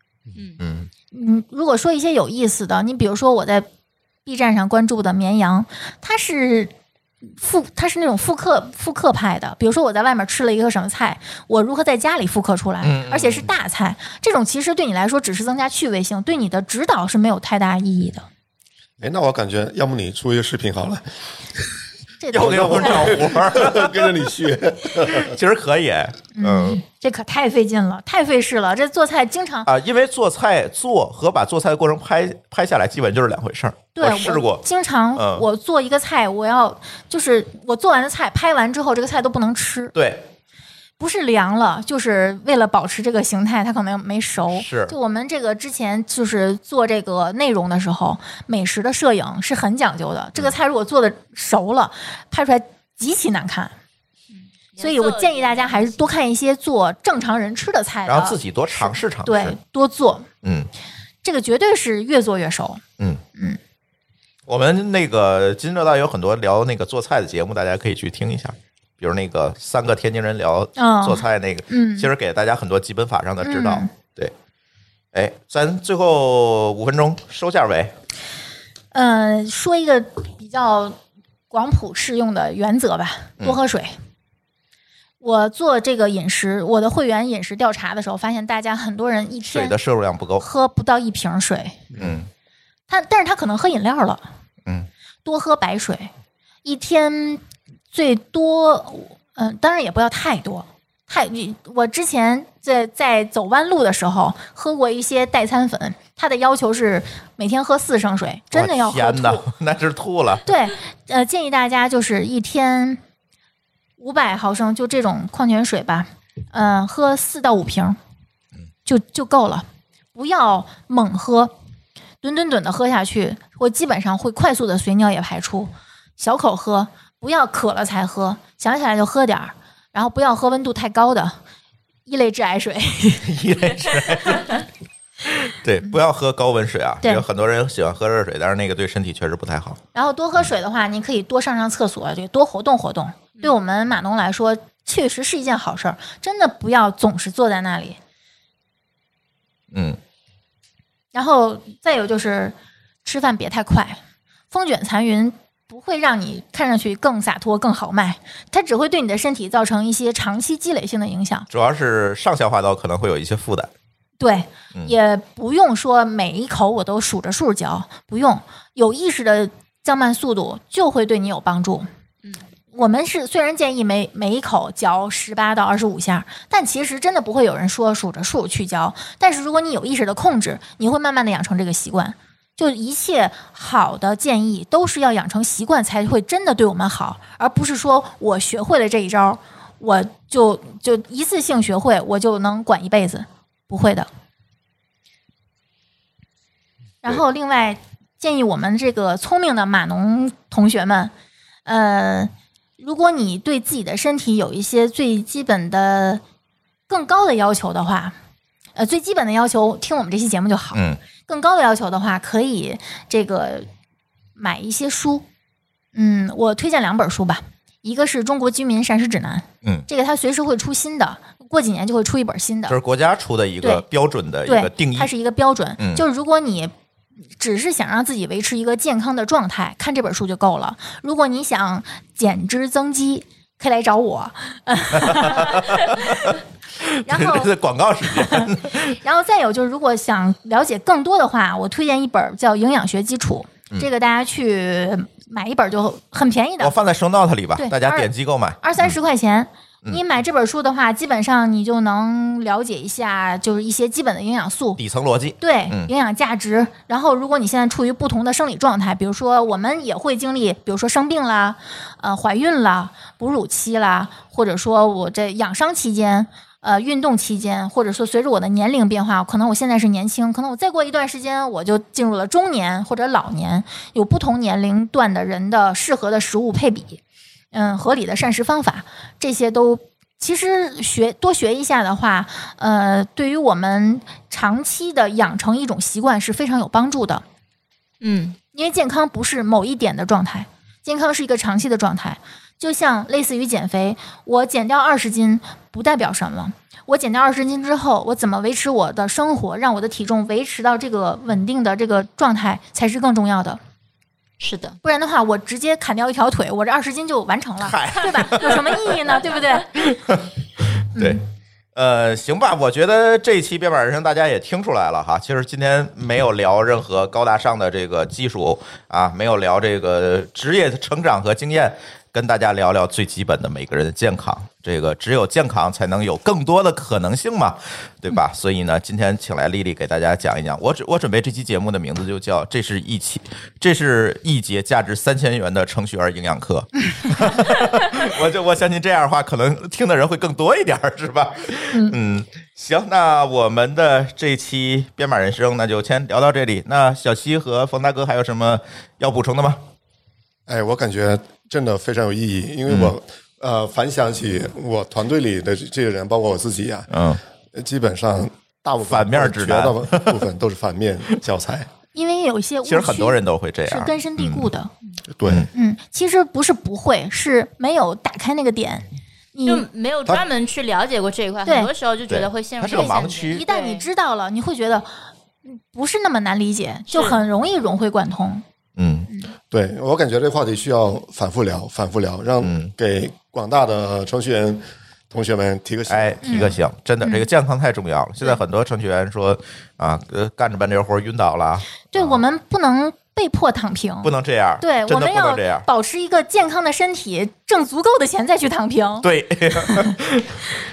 嗯，嗯，嗯，如果说一些有意思的，你比如说我在 B 站上关注的绵羊，它是复，它是那种复刻复刻派的。比如说我在外面吃了一个什么菜，我如何在家里复刻嗯出来，而且是大菜，这种其实对你来说只是增加趣味性，对你的指导是没有太大意义的。哎，那我感觉，要不你出一个视频好了， 这要给我找活儿，跟着你学。 其实可以。嗯， 这可太费劲了，太费事了。这做菜经常啊，因为做菜做和把做菜的过程拍拍下来，基本就是两回事儿。对，我试过，经常嗯我做一个菜，我要就是我做完的菜拍完之后，这个菜都不能吃，对，不是凉了，就是为了保持这个形态，它可能没熟。是就我们这个之前就是做这个内容的时候，美食的摄影是很讲究的。这嗯个菜如果做的熟了，拍出来极其难看。所以我建议大家还是多看一些做正常人吃的菜的，然后自己多尝试尝对试。多做，嗯这个绝对是越做越熟。嗯嗯。我们那个津津乐道有很多聊那个做菜的节目，大家可以去听一下。比如那个三个天津人聊嗯做菜那个，嗯其实给大家很多基本法上的指导。嗯对，哎，咱最后五分钟收下尾。嗯，说一个比较广谱适用的原则吧，嗯多喝水。我做这个饮食，我的会员饮食调查的时候，发现大家很多人一水天的摄入量不够，喝不到一瓶水，嗯，他但是他可能喝饮料了，嗯，多喝白水，一天最多，嗯、当然也不要太多。太，你我之前在在走弯路的时候喝过一些代餐粉，它的要求是每天喝四升水，真的要哇喝天哪吐。，那是吐了。对，呃，建议大家就是一天五百毫升，就这种矿泉水吧，嗯、喝四到五瓶，就就够了，不要猛喝，吨吨吨的喝下去，我基本上会快速的随尿液排出，小口喝，不要渴了才喝，想起来就喝点儿，然后不要喝温度太高的。一类致癌水，一类水。 对，不要喝高温水啊！对有很多人喜欢喝热水，但是那个对身体确实不太好。然后多喝水的话，你可以多上上厕所，就多活动活动。对我们码农来说，确实是一件好事儿。真的不要总是坐在那里，嗯，然后再有就是吃饭别太快，风卷残云不会让你看上去更洒脱、更豪迈，它只会对你的身体造成一些长期积累性的影响。主要是上消化道可能会有一些负担。对，也不用说每一口我都数着数嚼，不用有意识的降慢速度，就会对你有帮助。嗯，我们是虽然建议每每一口嚼十八到二十五下，但其实真的不会有人说数着数去嚼。但是如果你有意识的控制，你会慢慢的养成这个习惯。就一切好的建议都是要养成习惯才会真的对我们好，而不是说我学会了这一招，我就就一次性学会，我就能管一辈子，不会的。然后另外建议我们这个聪明的码农同学们，呃，如果你对自己的身体有一些最基本的、更高的要求的话，呃，最基本的要求听我们这期节目就好。嗯，更高的要求的话，可以这个买一些书。嗯，我推荐两本书吧，一个是《中国居民膳食指南》，嗯这个它随时会出新的，过几年就会出一本新的这。是国家出的一个对标准的一个定对，义 它。是一个标准。嗯，就是如果你只是想让自己维持一个健康的状态，看这本书就够了。如果你想减脂增肌，可以来找我。然后这广告时间，然后再有就是，如果想了解更多的话，我推荐一本叫《营养学基础》，嗯这个大家去买一本就很便宜的我，放在 show note 里吧对，大家二点击购买。二三十块钱。你买这本书的话，基本上你就能了解一下，就是一些基本的营养素，底层逻辑，对嗯营养价值。然后，如果你现在处于不同的生理状态，比如说我们也会经历，比如说生病啦，呃，怀孕啦，哺乳期啦，或者说我这养伤期间。呃，运动期间，或者说随着我的年龄变化，可能我现在是年轻，可能我再过一段时间我就进入了中年或者老年，有不同年龄段的人的适合的食物配比，嗯，合理的膳食方法，这些都其实学多学一下的话，呃，对于我们长期的养成一种习惯是非常有帮助的。嗯因为健康不是某一点的状态，健康是一个长期的状态。就像类似于减肥，我减掉二十斤不代表什么，我减掉二十斤之后，我怎么维持我的生活，让我的体重维持到这个稳定的这个状态才是更重要的。是的，不然的话，我直接砍掉一条腿，我这二十斤就完成了，对吧？有什么意义呢？对不对？对，呃，行吧，我觉得这一期编码人生大家也听出来了哈。其实今天没有聊任何高大上的这个技术啊，没有聊这个职业成长和经验，跟大家聊聊最基本的每个人的健康。这个只有健康才能有更多的可能性嘛，对吧？所以呢，今天请来丽丽给大家讲一讲。我准我准备这期节目的名字就叫“这是一期，这是一节价值三千元的程序员营养课”。我就我相信这样的话，可能听的人会更多一点儿，是吧？嗯，行，那我们的这期编码人生那就先聊到这里。那小西和冯大哥还有什么要补充的吗？哎，我感觉真的非常有意义，因为我、嗯呃反想起我团队里的这这些人，包括我自己啊，嗯，基本上大部分反面指绝南大部分都是反面教材。因为有一些误其实很多区人都会这是样，根深蒂固的。对，嗯，其实不是不会，是没有打开那个点。你就没有他专门去了解过这一块，对很多时候就觉对得会陷入它是个这陷盲阱区一旦你知道了，你会觉得嗯不是那么难理解，就很容易融会贯通。嗯，对我感觉这个话题需要反复聊，反复聊，让给广大的程序员同学们提个醒。哎，提个醒，嗯真的，这个健康太重要了。现在很多程序员说啊，呃干着半截活儿晕倒了，对我们不能被迫躺平，啊不能这样，对真我的们不要能这样。保持一个健康的身体，挣足够的钱再去躺平。对，